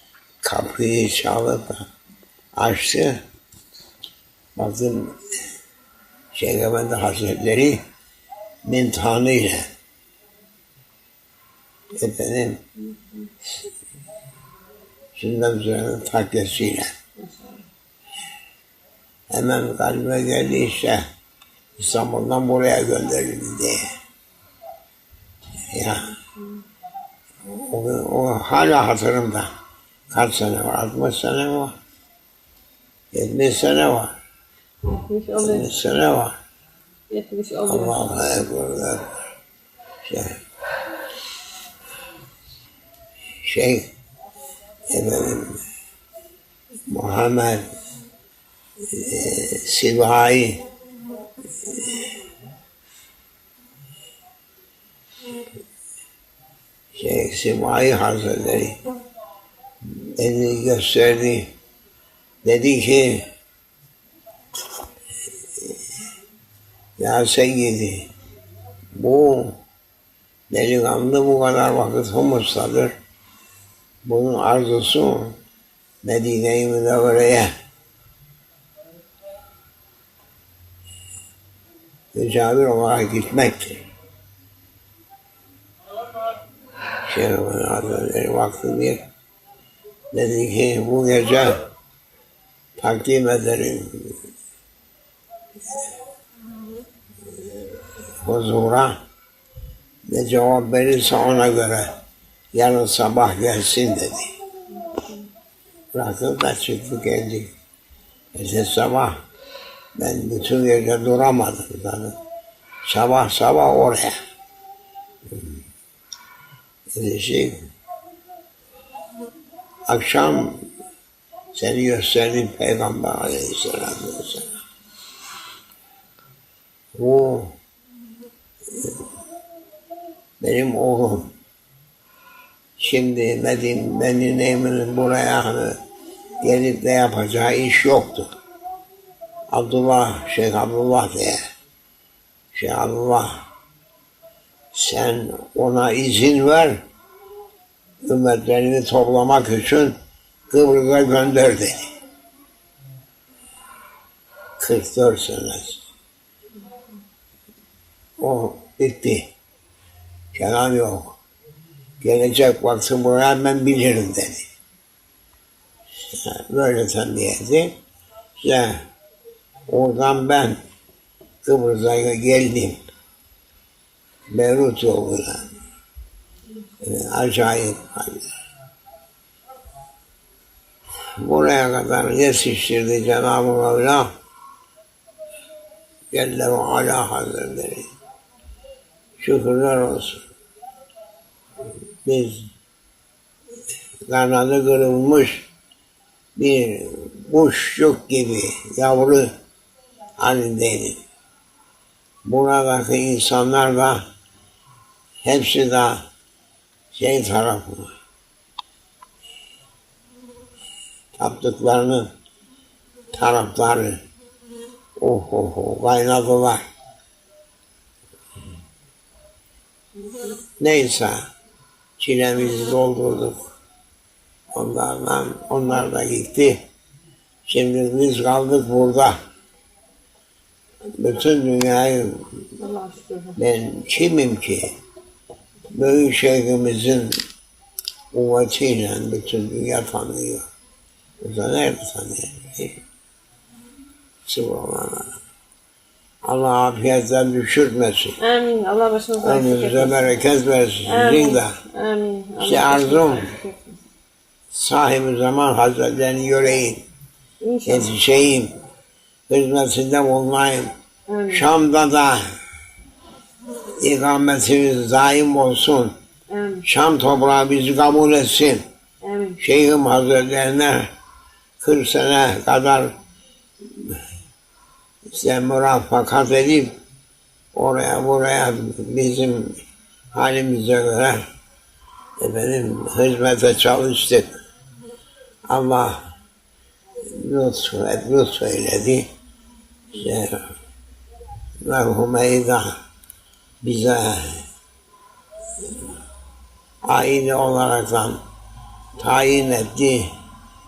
kapıyı çalıp açtı. Bakın Şeyh Efendi Hazretleri mintanıyla efendim sünnet üzerine takkesiyle hemen kalbime geldi işte İstanbul'dan buraya gönderildi. Ya o, o hala hatırımda. Kaç sene var? 60 sene var? 70 sene var. 70 oluyor. 70 sene var. 70 oluyor. Allahu Ekber. Şey, şey efendim Muhammed e, Sivai şey Sivai Hazretleri beni gösterdi. Dedi ki Ya Seyyidi, bu delikanlı bu kadar vakit humustadır. Bunun arzusu Medine-i Münevvere'ye mücavir olarak gitmektir. Şeyh Efendi Hazretleri vakti dedi ki bu gece takdim ederim huzura ne cevap verirse ona göre yarın sabah gelsin dedi. Bırakıp da çıktık geldik. İşte sabah ben bütün gece duramadım zaten. Sabah sabah oraya. Şey, akşam seni gösterdim Peygamber aleyhisselatü vesselam. Bu benim oğlum şimdi Medine, Medine'nin buraya hani gelip de yapacağı iş yoktu. Abdullah, Şeyh Abdullah diye. Şeyh Abdullah sen ona izin ver ümmetlerini toplamak için Kıbrıs'a gönder dedi. 44 senesi. O bitti. Kelam yok. Gelecek vakti buraya ben bilirim dedi. Böyle tembih etti. İşte oradan ben Kıbrıs'a geldim. Beyrut yoluyla. Yani acayip haller. Buraya kadar yetiştirdi Cenab-ı Mevla. Celle ve Ala Hazretleri. Şükürler olsun. Biz kanadı kırılmış bir kuşçuk gibi yavru halindeydik. Buradaki insanlar da hepsi de şey tarafı taptıklarının taraftarı oh oh oh kaynadılar. Neyse çilemizi doldurduk. Onlardan, onlar da gitti. Şimdi biz kaldık burada. Bütün dünyayı ben kimim ki? Büyük şeyhimizin kuvvetiyle bütün dünya tanıyor. O da nerede tanıyor? Subhanallah. Allah afiyetten düşürmesin. Amin. Allah başınızdan eksik etmesin. bereket versin. Amin. de Amin. İşte arzum. sahibi zaman hazretlerini göreyim, İnşallah. yetişeyim, hizmetinde bulunayım. Amin. Şam'da da ikametimiz daim olsun. Amin. Şam toprağı bizi kabul etsin. Amin. Şeyhim Hazretlerine 40 sene kadar işte murafakat edip oraya buraya bizim halimize göre efendim hizmete çalıştık. Allah lütfu, lütfu eyledi. İşte merhumeyi da bize aile olaraktan tayin etti.